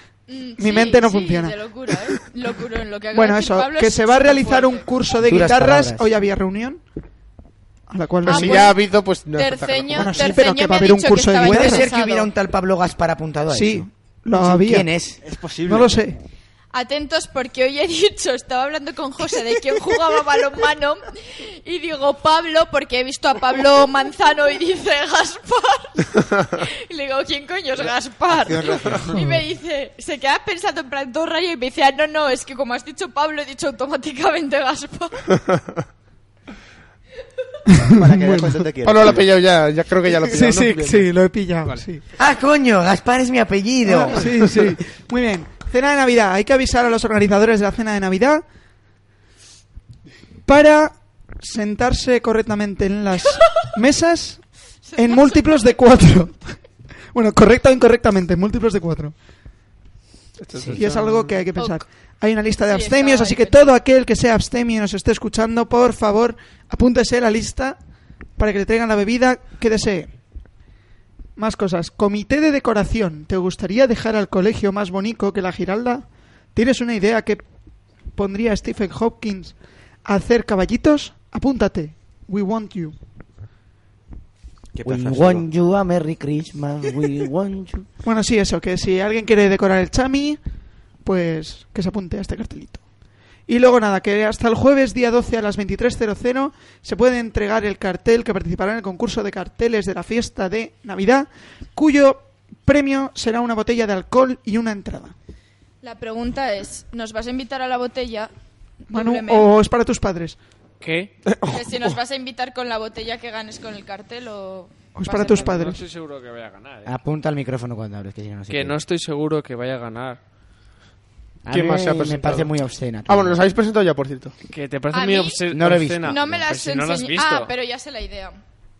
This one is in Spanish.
Mm, mi mente no sí, funciona. de locura, ¿eh? Locura en lo que acaba Bueno, de decir eso, Pablo que es se va a realizar un superfuerte. curso de Duras guitarras. palabras. Hoy había reunión. A la cual no Ah, si sé. bueno. ya ha habido, pues. No hace falta que lo Terceño, Bueno, sí, Terceño pero que me va a ha haber un dicho curso que de estaba Puede Puede ser ser que interesado. hubiera un tal Pablo Gaspar apuntado a Sí, eso. lo había. ¿Quién es? Es posible. No lo sé. Atentos porque hoy he dicho, estaba hablando con José de quien jugaba balonmano y digo Pablo porque he visto a Pablo Manzano y dice Gaspar. Y le digo, ¿quién coño es Gaspar? Y me dice, se queda pensando en plan dos rayos y me dice, ah, no, no, es que como has dicho Pablo he dicho automáticamente Gaspar. Para que veas cuánto te quiero. Pablo lo ha pillado ya, ya creo que ya lo ha pillado. Sí, ¿no? sí, Bien. sí, lo he pillado. sí. Ah, coño, Gaspar es mi apellido. Ah, sí, sí. Muy bien. Cena de Navidad. Hay que avisar a los organizadores de la cena de Navidad para sentarse correctamente en las mesas en múltiplos de cuatro. Bueno, correcta o incorrectamente, en múltiplos de cuatro. Y es algo que hay que pensar. Hay una lista de Sí, está abstemios, así ahí, que pero- todo aquel que sea abstemio y nos esté escuchando, por favor, apúntese la lista para que le traigan la bebida que desee. Más cosas. Comité de decoración. ¿Te gustaría dejar al colegio más bonito que la Giralda? ¿Tienes una idea que pondría Stephen Hopkins a hacer caballitos? Apúntate. We want you. ¿Qué We pasa, Seba? want you a Merry Christmas, we want you. Bueno, sí, eso, que si alguien quiere decorar el chami, pues que se apunte a este cartelito. Y luego nada, que hasta el jueves día 12 a las 23.00 se puede entregar el cartel que participará en el concurso de carteles de la fiesta de Navidad, cuyo premio será una botella de alcohol y una entrada. La pregunta es, ¿nos vas a invitar a la botella? Manu, Doblemente. o es para tus padres. ¿Qué? Oh. Que si nos vas a invitar con la botella que ganes con el cartel o... O vas es para a- tus No padres. estoy seguro que vaya a ganar. ¿eh? Apunta al micrófono cuando hables, que si no, no sé. Que no estoy seguro que vaya a ganar. ¿Quién más se ha Me presentado? parece muy obscena. Ah, bueno, los habéis presentado ya, por cierto. Que te parece ¿A muy mí? obscena. No lo he visto. No me las Pero si no lo has enseñé- visto. Ah, pero ya sé la idea.